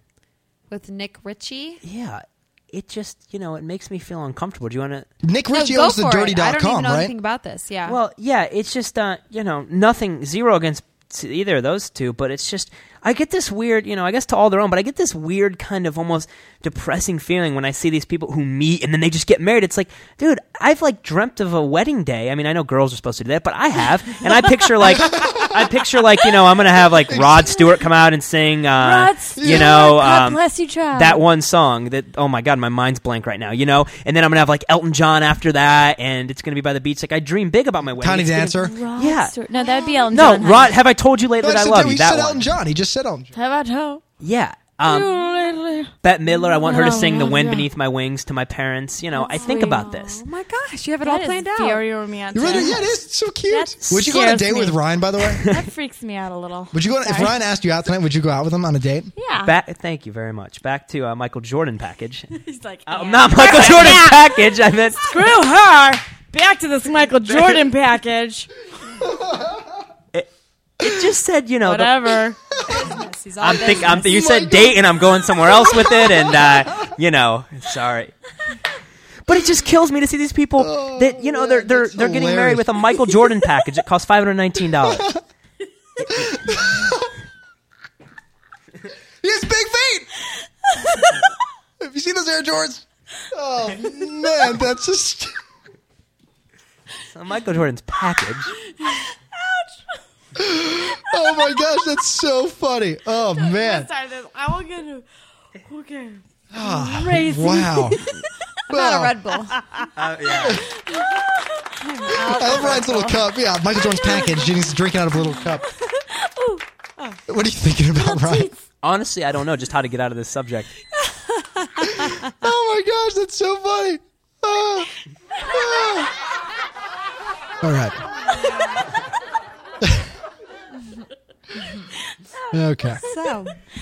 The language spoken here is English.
with Nick Ritchie. Yeah, it just you know it makes me feel uncomfortable. Do you want to? Nick No, Ritchie go owns the for it. I don't even dirty.com, know right? anything about this. Yeah. Well, yeah, it's just uh, you know nothing zero against t- either of those two, but it's just I get this weird, you know, I guess to all their own, but I get this weird kind of almost depressing feeling when I see these people who meet and then they just get married. It's like, dude, I've like dreamt of a wedding day. I mean, I know girls are supposed to do that, but I have, and I picture like I picture like you know I'm gonna have like Rod Stewart come out and sing, uh, Rod you Stewart, know, God um, bless you, child. that one song that oh my god my mind's blank right now you know and then i'm gonna have like elton john after that and it's gonna be by the beach like i dream big about my wedding Tiny It's gonna- Dancer. Rod Yeah. Stewart. No, that'd be Elton no John. rod have i told you No, he lately that i said- love he you that said one Elton John. He just said Elton John. How about how? yeah um Bette Midler, I want her to sing "The Wind Beneath My Wings" to my parents. You know, I think about this. oh my gosh, you have it all That planned is out. very romantic. You really? Yeah, it is. It's so cute. That Would you go on a scares date me. with Ryan? By the way, That freaks me out a little. would you go? On, if Sorry. Ryan asked you out tonight, would you go out with him on a date? Yeah. Back, thank you very much. Back to uh, Michael Jordan package. He's like, Uh, yeah. not Michael Jordan package. I meant Screw her. Back to this Michael Jordan package. it just said you know the- Whatever. He's all I'm business. think I'm you said date and I'm going somewhere else with it and uh, you know sorry. But it just kills me to see these people that you know Oh, they're man, they're that's they're getting hilarious. married with a Michael Jordan package that costs five hundred nineteen dollars. He has big feet. Have you seen those Air Jordans? Oh man, that's just. Michael Jordan's package. Oh my gosh, that's so funny. Oh man. Sorry, this- I will get a. Okay. Crazy. Wow. Wow. Not Oh. a Red Bull. Uh, I love Ryan's little cup. Yeah, Michael Jordan's package. He needs to drink it out of a little cup. Oh. What are you thinking about, Ryan? Honestly, I don't know just how to get out of this subject. Oh my gosh, that's so funny. Ah. Ah. All right. okay. So,